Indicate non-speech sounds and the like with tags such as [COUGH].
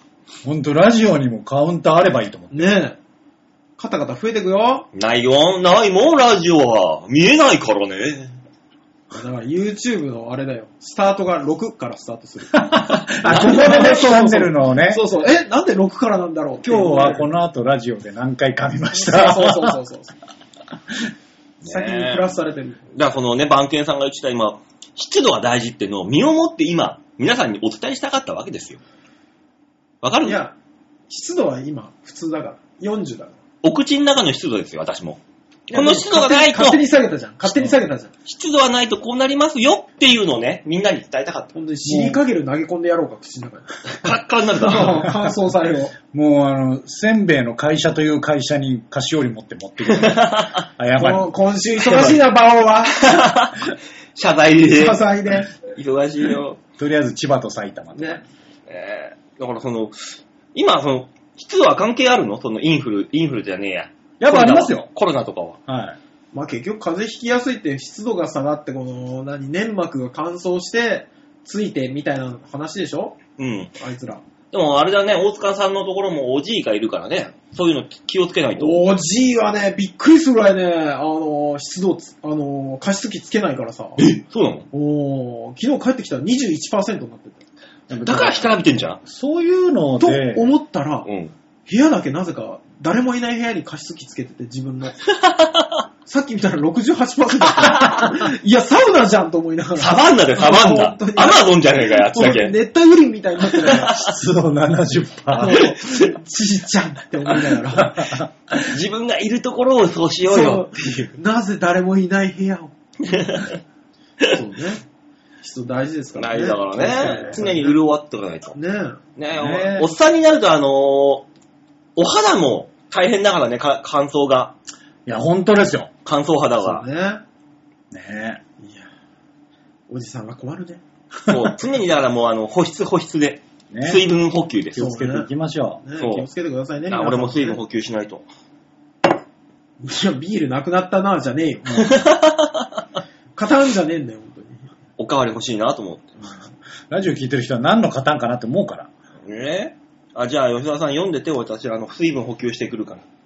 ほんと、ラジオにもカウンターあればいい [LAUGHS] と思う。ねえ。カタカタ増えてくよ。ないよ、ないもん、ラジオは。見えないからね。だから YouTube のあれだよ。スタートが6からスタートする。あ、ここでね、チャンネルのをね、そうそう。え、なんで6からなんだろう今日はこの。の後ラジオで何回噛みましそうた。そうそうそうそう。先にねえプラスされてる。だからこのね、番犬さんが言ってた今、湿度が大事っていうのを身をもって今、皆さんにお伝えしたかったわけですよ。わかるいや、湿度は今、普通だから。40だから。お口の中の湿度ですよ、私も。この湿度がないと勝手に下げたじゃん。勝手に下げたじゃん。湿度はないとこうなりますよっていうのをね、みんなに伝えたかった。本当に尻かげる投げ込んでやろうか、口の中に。カラッカラになるから。乾燥剤を。もう、あの、せんべいの会社という会社に菓子折り持って持ってくる。謝もり。う今週忙しいな、馬王は。謝罪で火。災で。忙しいよ。とりあえず千葉と埼玉で。ね。えーだからその、今、その、湿度は関係あるのそのインフル、インフルじゃねえや。やっぱありますよ。コロナは。コロナとかは。はい。まあ結局風邪ひきやすいって湿度が下がって、この、何、粘膜が乾燥して、ついてみたいな話でしょうん。あいつら。でもあれだね、大塚さんのところもおじいがいるからね、そういうの気をつけないと。おじいはね、びっくりするぐらいね、あのー、湿度つ、あのー、加湿器つけないからさ。えそうなのおー昨日帰ってきたら21%になってた。だから干からびてんじゃん。そういうのとで、思ったら、うん。部屋だけなぜか、誰もいない部屋に加湿器つけてて、自分 [LAUGHS] の。さっき見たら68%だった。 [LAUGHS] いや、サウナじゃんと思いながら。サバンナでサバンナ本当に。アマゾンじゃねえかよ、あっちだけ。熱帯雨林みたいになって [LAUGHS] る。 [LAUGHS] 湿度あの70%。ちいちゃんって思いながら。自分がいるところをそうしようよ。そうなぜ誰もいない部屋を。そうね。人大事ですから大ね。事だからね。常に潤わっとかないと。ねねねおおっさんになると、あのーお肌も大変だからね、か乾燥が。いや、本当ですよ。乾燥肌そうが。ね。ねいや、おじさんが困るね。そう、常にだからもう、あの、保湿保湿で、え。ね水分補給で気す。をつけていきましょう。ねそう気をつけてくださいね。あ皆さん俺も水分補給しないと。いや、ビールなくなったな、じゃ [LAUGHS] ねえよ。勝たんじゃねえんだよ、本当に。おかわり欲しいなと思って。ラジオ聞いてる人は何の方かなって思うから。ねあ、じゃあ、吉田さん読んでて、私、あの、水分補給してくるから。